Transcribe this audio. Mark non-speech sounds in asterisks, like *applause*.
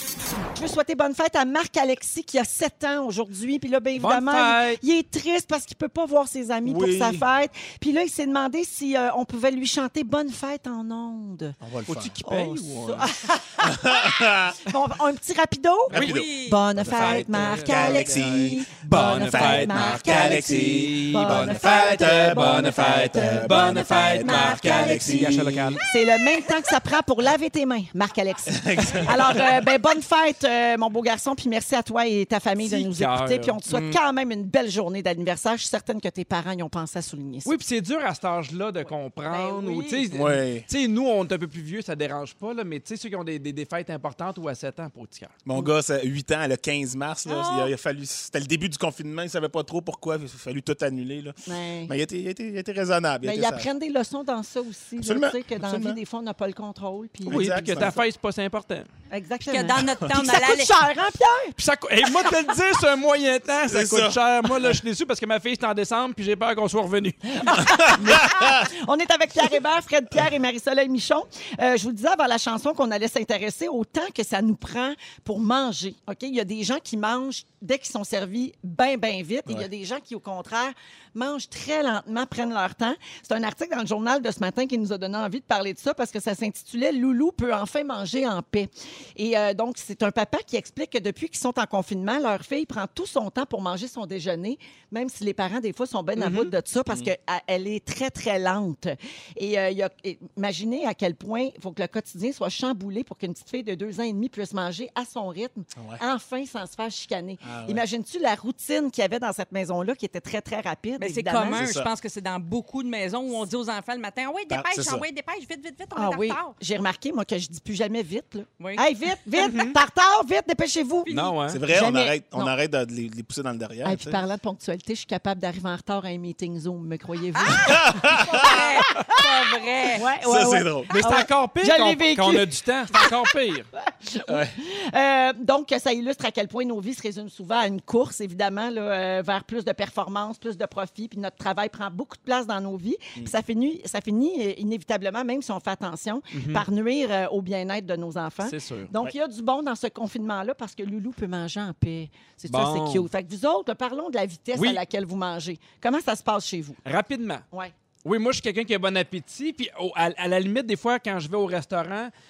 Je veux souhaiter bonne fête à Marc-Alexis, qui a 7 ans aujourd'hui. Puis là, bien Bonne évidemment, il, fête. il est triste parce qu'il peut pas voir ses amis Oui. pour sa fête. Puis là, il s'est demandé si euh, on pouvait lui chanter Bonne fête en ondes. On va le Faut-tu qu'il paye Oh, ou... euh, Bon, un petit rapido? Rapido. Oui. Bonne fête, fête, Marc-Alexis. Bonne fête, Marc-Alexis. Bonne fête, bonne fête, bonne fête, Marc-Alexis. Achat local. C'est le même temps que ça prend pour laver tes mains, Marc-Alexis. Alors, euh, ben, bonne fête, euh, mon beau garçon, puis merci à toi et ta famille de Petit nous cœur. écouter. Puis on te souhaite Mm. quand même une belle journée d'anniversaire. Je suis certaine que tes parents y ont pensé à souligner ça. Oui, puis c'est dur à cet âge-là de comprendre. Ben ou, oui. tu sais, Ouais. tu sais, nous, on est un peu plus vieux, ça dérange pas, là, mais tu sais, ceux qui ont des, des, des fêtes importantes ou à 7 ans, pour tiers. Mon gars, c'est 8 ans, le 15 mars, là, Ah. il, a, il a fallu. C'était le début du confinement, il savait pas trop pourquoi, il a fallu tout annuler. Là. Ouais. Ben, Mais il a été, il a été- il a été raisonnable. il a Mais été Ben, ils sage. apprennent des leçons dans ça aussi. là, Absolument, Tu sais que dans la absolument. vie, des fois, on n'a pas le contrôle. Puis... Oui, Exact, puis que c'est ta ça. fête, c'est pas si important. Exactement. Que dans notre temps, Puis on ça allait à coûte l'é- cher, hein, Pierre? Puis ça *laughs* coûte- Et moi, de te le dire, c'est un moyen temps, ça C'est coûte ça. cher. Moi, là, je suis déçu parce que ma fille, c'est en décembre, puis j'ai peur qu'on soit revenu. On est avec Pierre Hébert, Fred Pierre et Marie-Soleil Michon. Euh, je vous le disais avant la chanson qu'on allait s'intéresser au temps que ça nous prend pour manger. OK? Il y a des gens qui mangent dès qu'ils sont servis bien, bien vite. Et il y a des gens qui, au contraire, mangent très lentement, prennent leur temps. C'est un article dans le journal de ce matin qui nous a donné envie de parler de ça parce que ça s'intitulait Loulou peut enfin manger en paix. Et euh, donc, c'est un papa qui explique que depuis qu'ils sont en confinement, leur fille prend tout son temps pour manger son déjeuner, même si les parents, des fois, sont ben à Mm-hmm. bout de ça parce qu'elle est très, très lente. Et, euh, il y a- et imaginez à quel point il faut que le quotidien soit chamboulé pour qu'une petite fille de deux ans et demi puisse manger à son rythme, Ouais. enfin sans se faire chicaner. Ah ouais. Imagines-tu la routine qu'il y avait dans cette maison-là qui était très, très rapide? Mais c'est évidemment. commun, C'est je ça. pense que c'est dans beaucoup de maisons où on dit aux enfants le matin Oui, Ah, dépêche, c'est ça. ah, oui, dépêche, vite, vite, vite, on Ah est en oui, retard. j'ai remarqué, moi, que je dis plus jamais vite. Là. Oui. Hey, vite, vite, par retard, vite, dépêchez-vous. Non, hein? C'est vrai, on Jamais. arrête, on Non. arrête de, de les, de les pousser dans le derrière. Et tu puis sais. parlant de ponctualité, je suis capable d'arriver en retard à un meeting Zoom, me croyez-vous? Pas vrai, pas vrai. Ouais, ça, ouais, c'est ouais. drôle. Mais c'est Ah ouais. encore pire Je l'ai qu'on vécu. qu'on a du temps. C'est encore *laughs* pire. Euh, donc, ça illustre à quel point nos vies se résument souvent à une course, évidemment, là, euh, vers plus de performance, plus de profit, puis notre travail prend beaucoup de place dans nos vies. Mm. Puis ça finit, ça finit euh, inévitablement, même si on fait attention, par nuire euh, au bien-être de nos enfants. Mhm. C'est sûr. Hein? Donc, il y a du bon dans ce confinement-là parce que Loulou peut manger en paix. C'est ça, Bon. c'est cute. Fait que vous autres, parlons de la vitesse Oui. à laquelle vous mangez. Comment ça se passe chez vous? Rapidement. Ouais. Oui, moi, je suis quelqu'un qui a bon appétit. Puis, au- à, à la limite, des fois, quand je vais au restaurant,